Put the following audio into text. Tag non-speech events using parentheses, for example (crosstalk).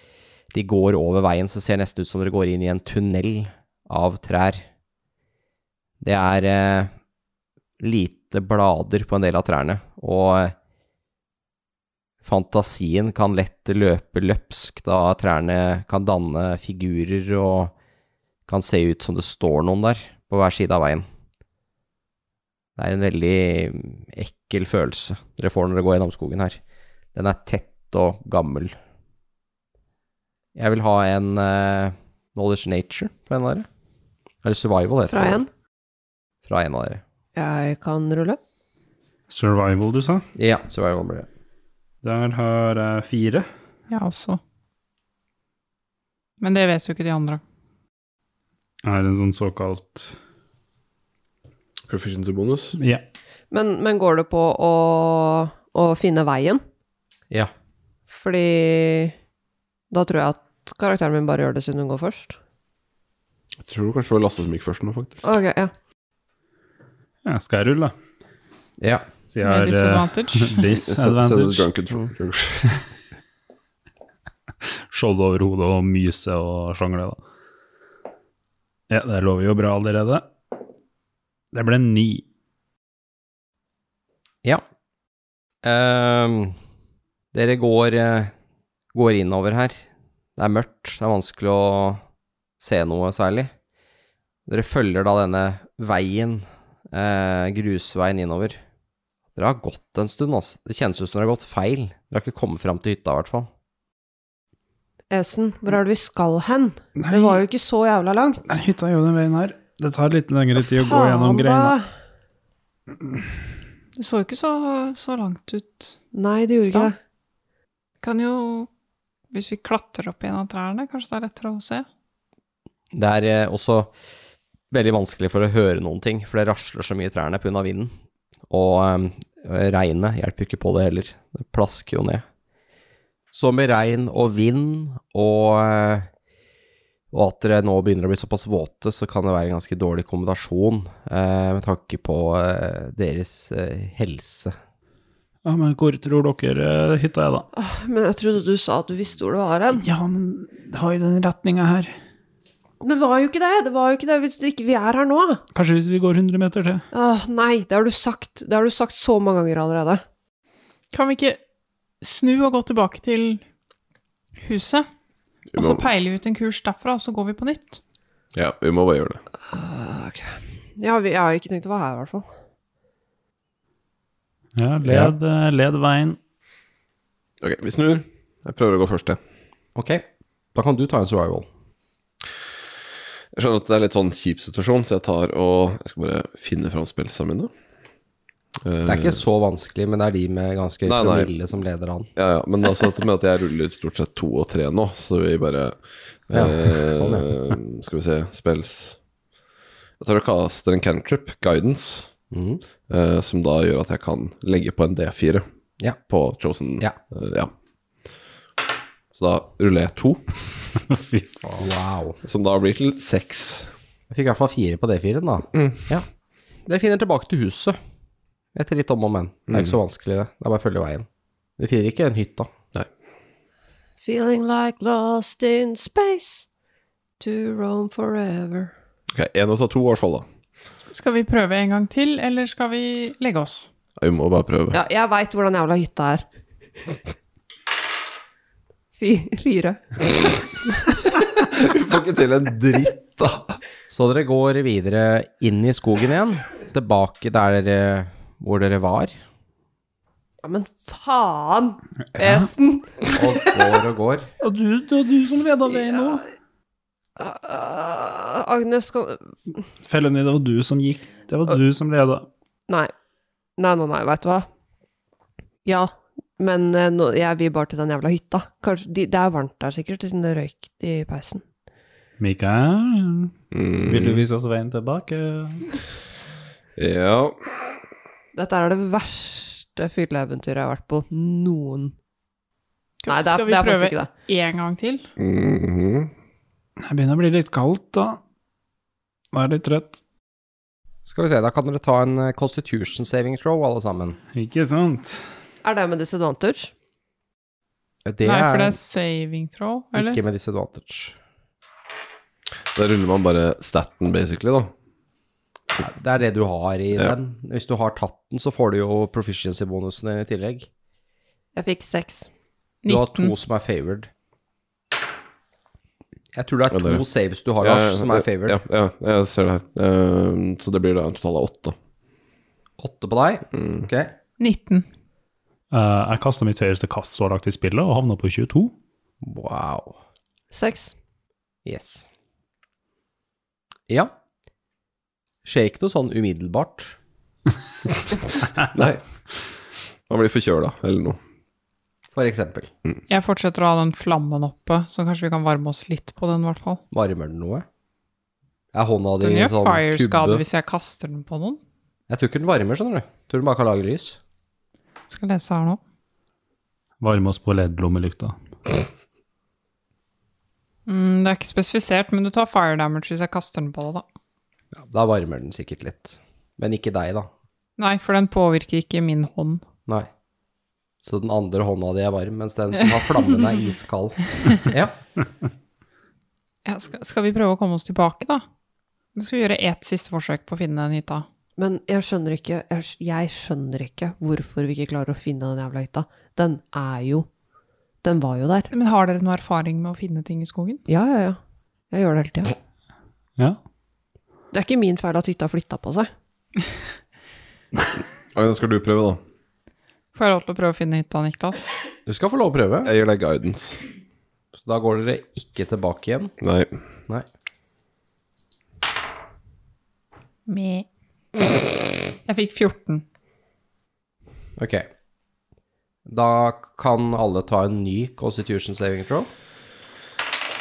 De går over veien, så det ser nesten ut som dere går inn i en tunnel av trær. Det er eh, lite blader på en del av trærne, og eh, fantasien kan lett løpe løpsk da trærne kan danne figurer og kan se ut som det står noen der på hver side av veien. Det er en veldig eh, ekkel følelse dere får når dere går gjennom skogen her. Den er tett og gammel. Jeg vil ha en eh, knowledge nature fra en av dere. Eller survival, heter Fra det. en. Fra en av dere. Jeg kan rulle. Survival, du sa? Ja, survival blir det. Der har jeg fire. Jeg også. Men det vet jo ikke de andre. Jeg har en sånn såkalt Proficiency bonus. Ja. Men, men går det på å, å finne veien? Ja. Fordi da tror jeg at karakteren min bare gjør det siden hun går først. Jeg tror det kanskje det var Lasse som gikk først nå, faktisk. Ok, ja. ja skal jeg rulle, da? Ja. Så jeg Med (laughs) har disadvantage. eh, Send disadvantage. drunken drunk. Skjold over hodet og myse og sjangle, da. Ja, det lover jo bra allerede. Det ble ni. Ja. Ehm, dere går, eh, går innover her. Det er mørkt, det er vanskelig å se noe særlig. Dere følger da denne veien, eh, grusveien innover. Dere har gått en stund, altså. Det kjennes ut som dere har gått feil. Dere har ikke kommet fram til hytta, i hvert fall. Esen, hvor er det vi skal hen? Nei, Det var jo ikke så jævla langt. nei, hytta er jo den veien her. Det tar litt lengre tid å gå Faen gjennom da. greina. Det så jo ikke så, så langt ut. Nei, det gjorde ikke Stand. det. Kan jo Hvis vi klatrer opp i en av trærne, kanskje det er lettere å se? Det er eh, også veldig vanskelig for å høre noen ting, for det rasler så mye i trærne pga. vinden. Og eh, regnet hjelper ikke på det heller. Det plasker jo ned. Så med regn og vind og eh, og at dere nå begynner å bli såpass våte, så kan det være en ganske dårlig kombinasjon eh, med tanke på eh, deres eh, helse. Ja, men hvor tror dere eh, hytta er, da? Men jeg trodde du sa at du visste hvor det var hen. Ja, men det har jo den retninga her. Det var jo ikke det! Det var jo ikke det hvis det ikke vi er her nå. Kanskje hvis vi går 100 meter til? Åh, nei, det har du sagt. Det har du sagt så mange ganger allerede. Kan vi ikke snu og gå tilbake til huset? (laughs) Og så peiler vi ut en kurs derfra, og så går vi på nytt? Ja, vi må bare gjøre det. Ja, vi, jeg har ikke tenkt å være her, i hvert fall. Ja, led, eh, led veien. Ok, vi snur. Jeg prøver å gå først, jeg. Ok, da kan du ta en survival. Jeg skjønner at det er litt sånn kjip situasjon, så jeg tar og Jeg skal bare finne fram spelsene mine. Det er ikke så vanskelig, men det er de med ganske høy Nei, nei. promille som leder an. Ja, ja, (laughs) men altså dette med at jeg ruller stort sett to og tre nå, så vi bare Ja, eh, sånn, Skal vi se, spells Jeg tar og kaster en cantrip, guidance, Mhm. eh, som da gjør at jeg kan legge på en D4 Ja. på chosen Ja. eh, ja. Så da ruller jeg to, (laughs) Fy faen. Wow. som da blir til seks. Jeg fikk i hvert fall fire på D4-en, da. Ja. Mm. Dere finner tilbake til huset. Etter litt om og men. Det er ikke så vanskelig, det. Det er bare å følge veien. Dere finner ikke en hytta. Feeling like lost in space to roam forever. Ok, én ut av to, i hvert fall, da. Skal vi prøve en gang til, eller skal vi legge oss? Ja, Vi må bare prøve. Ja, jeg veit hvordan jævla hytta er. Fi, fire. (laughs) Vi får ikke til en dritt, da. Så dere går videre inn i skogen igjen. Tilbake der dere, hvor dere var. Ja, men faen, Esen! Og går og går. Og du, det var du som leda veien nå. Øh, Agnes skal Fellen i det var du som gikk. Det var du som leda. Nei. Nei, nei, nei, veit du hva. Ja, men eh, nå, jeg vil bare til den jævla hytta. Kanskje, de, det er varmt der sikkert, siden det røyk i peisen. Mikael, Mm, vil du vise oss veien tilbake? Ja. Dette er det verste fylleeventyret jeg har vært på noen. Nei, det er, Skal vi det er faktisk ikke prøve det. en gang til? Mhm. Jeg begynner å bli litt kaldt, da. Jeg er litt trøtt. Skal vi se, da kan dere ta en eh, constitution saving throw, alle sammen. Ikke sant? Er det med disadvantage? Det Nei, for det er er saving throw, eller? ikke med disadvantage. Da ruller man bare staten, basically, da. Det er det du har i Ja. den. Hvis du har tatt den, så får du jo proficiency-bonusen i tillegg. Jeg fikk seks. Du har 19. to som er favored. Jeg tror det Ja, er det er to det. saves du har, Lars, som er favored. Eh, Ja, ja, jeg ser det her. Eh, så det blir da en total av (laughs) åtte. Åtte på deg. Mm. Ok. 19. Eh, jeg kasta mitt høyeste kast så langt i spillet og havna på 22. Wow. Seks. Yes. Ja. Skjer ikke noe sånn umiddelbart. Nei. Man blir forkjøla eller noe. For eksempel, Jeg fortsetter å ha den flammen oppe, så kanskje vi kan varme oss litt på den, i hvert fall. varmer den noe? Er hånda di Den en gjør sånn fire-skade tubbe? hvis jeg kaster den på noen. Jeg tror ikke den varmer, skjønner du. Tror den bare kan lage lys. Skal lese her nå. Varme oss på LED-lommelykta. Mm, det er ikke spesifisert, men du tar fire damage hvis jeg kaster den på deg, da. Ja, da varmer den sikkert litt. Men ikke deg, da. Nei, for den påvirker ikke min hånd. Nei. Så den andre hånda di er varm, mens den som har flammen, er iskald. (laughs) Ja. Ja, skal, skal vi prøve å komme oss tilbake, da? Nå skal vi gjøre ett siste forsøk på å finne den hytta. Men jeg skjønner ikke jeg, skj- jeg skjønner ikke hvorfor vi ikke klarer å finne den jævla hytta. Den er jo Den var jo der. Men har dere noe erfaring med å finne ting i skogen? Ja, ja, ja. Jeg gjør det hele tida. Ja. Det er ikke min feil at hytta flytta på seg. Agnes, skal du prøve, da? Får jeg lov til å prøve å finne hytta, Niklas? Du skal få lov å prøve. Jeg gir deg guidance. Så da går dere ikke tilbake igjen. Nei. Nei. Me. Jeg fikk 14. Ok. Da kan alle ta en ny Constitution saving throw.